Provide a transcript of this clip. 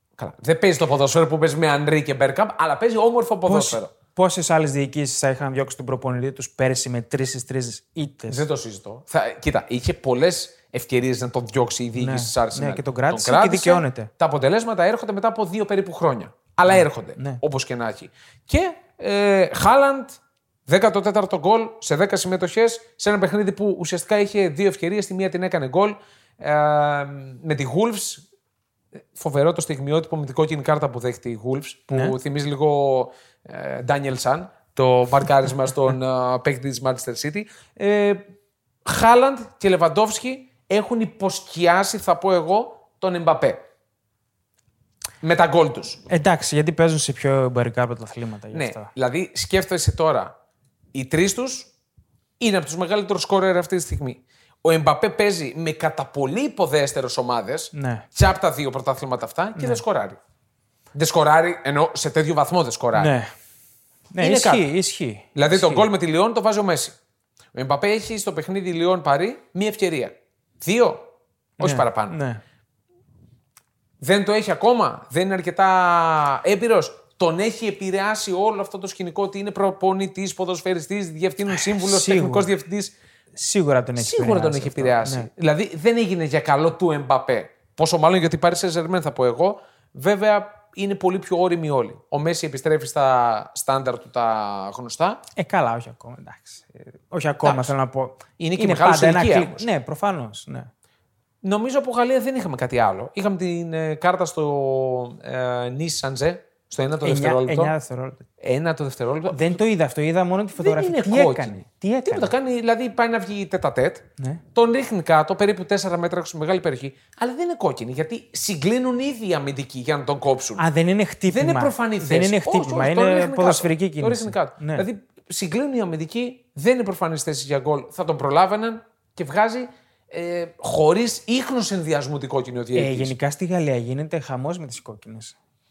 Καλά, δεν παίζει το ποδόσφαιρο που παίζει με Ανρί και Μπέρκαμπ, αλλά παίζει όμορφο ποδόσφαιρο. Πόσε άλλε διοικήσει θα είχαν διώξει τον προπονητή του πέρσι με τρει στι τρει ήττε. Δεν το συζητώ. Θα, κοίτα, είχε πολλέ ευκαιρίε να τον διώξει η διοίκηση τη Ναι, Arsenal. ναι, και τον κράτησε και δικαιώνεται. Τα αποτελέσματα έρχονται μετά από δύο περίπου χρόνια. Αλλά έρχονται, ναι. όπω και να έχει. Και ε, Χάλαντ, 14ο γκολ σε 10 συμμετοχέ, σε ένα παιχνίδι που ουσιαστικά είχε δύο ευκαιρίε. Τη μία την έκανε γκολ ε, με τη Wolves. Φοβερό το στιγμιότυπο με την κόκκινη κάρτα που δέχτη η Wolves, που Ναι. θυμίζει λίγο ε, Daniel San, το μαρκάρισμα στον ε, παίκτη τη Manchester City. Ε, Χάλαντ και Λεβαντόφσκι έχουν υποσκιάσει, θα πω εγώ, τον Εμπαπέ. Με τα γκολ του. Εντάξει, γιατί παίζουν σε πιο εμπορικά πρωταθλήματα. γι' Ναι, αυτά. δηλαδή σκέφτεσαι τώρα, οι τρει του είναι από του μεγαλύτερου σκόρερ αυτή τη στιγμή. Ο Εμπαπέ παίζει με κατά πολύ υποδέστερε ομάδε Ναι. και από τα δύο πρωταθλήματα αυτά και δεν σκοράρει. Δεν σκοράρει, ενώ σε τέτοιο βαθμό δεν σκοράρει. Ναι. Ναι, Είναι ισχύει, κάτι. ισχύει. Δηλαδή ισχύει. τον γκολ με τη Λιόν το βάζει ο Μέση. Ο Εμπαπέ έχει στο παιχνίδι Λιόν Παρή μία ευκαιρία. Δύο. Όχι Ναι, παραπάνω. Ναι. Δεν το έχει ακόμα. Δεν είναι αρκετά έμπειρο. Τον έχει επηρεάσει όλο αυτό το σκηνικό ότι είναι προπονητή, ποδοσφαιριστή, διευθύνων σύμβουλο, σίγουρα. τεχνικό διευθυντή. Σίγουρα τον έχει Σίγουρα τον έχει επηρεάσει. αυτό. Ναι. Δηλαδή δεν έγινε για καλό του Εμπαπέ. Πόσο μάλλον γιατί πάρει σε Ζερμέν, θα πω εγώ. Βέβαια είναι πολύ πιο όρημοι όλοι. Ο Μέση επιστρέφει στα στάνταρ του τα γνωστά. Ε, καλά, όχι ακόμα. Εντάξει. Ε, Όχι ακόμα, θέλω να πω. Είναι και μεγάλο σε ηλικία, κλικ. όμως. Ναι, προφανώ. Ναι. Νομίζω από Γαλλία δεν είχαμε κάτι άλλο. Είχαμε την ε, κάρτα στο ε, Νίσι Σαντζέ, στο ένα το 9 δευτερόλεπτο. δευτερόλεπτα. Ένα το δευτερόλεπτο. Δεν το είδα αυτό, είδα μόνο τη Δεν φωτογραφία. είναι τι κόκκινη. έκανε. Τι έκανε. Τίποτα κάνει, δηλαδή πάει να βγει τέτα τέτ. Ναι. Τον ρίχνει κάτω, περίπου 4 μέτρα έξω, μεγάλη περιοχή. Αλλά δεν είναι κόκκινη, γιατί συγκλίνουν ήδη οι αμυντικοί για να τον κόψουν. Α, δεν είναι χτύπημα. δεν είναι προφανή θέση. Δεν είναι Όχι, όχι, χτύπημα, τον ρίχνει είναι κάτω. ποδοσφαιρική Τον κίνηση. ρίχνει κάτω. Ναι. Δηλαδή συγκλίνουν οι αμυντικοί, δεν είναι προφανή θέση για γκολ. Θα τον προλάβαιναν και βγάζει ε, χωρί ίχνο ενδιασμού την κόκκινη ο Ε, διαιτητής. γενικά στη Γαλλία γίνεται χαμό με τι κόκκινε.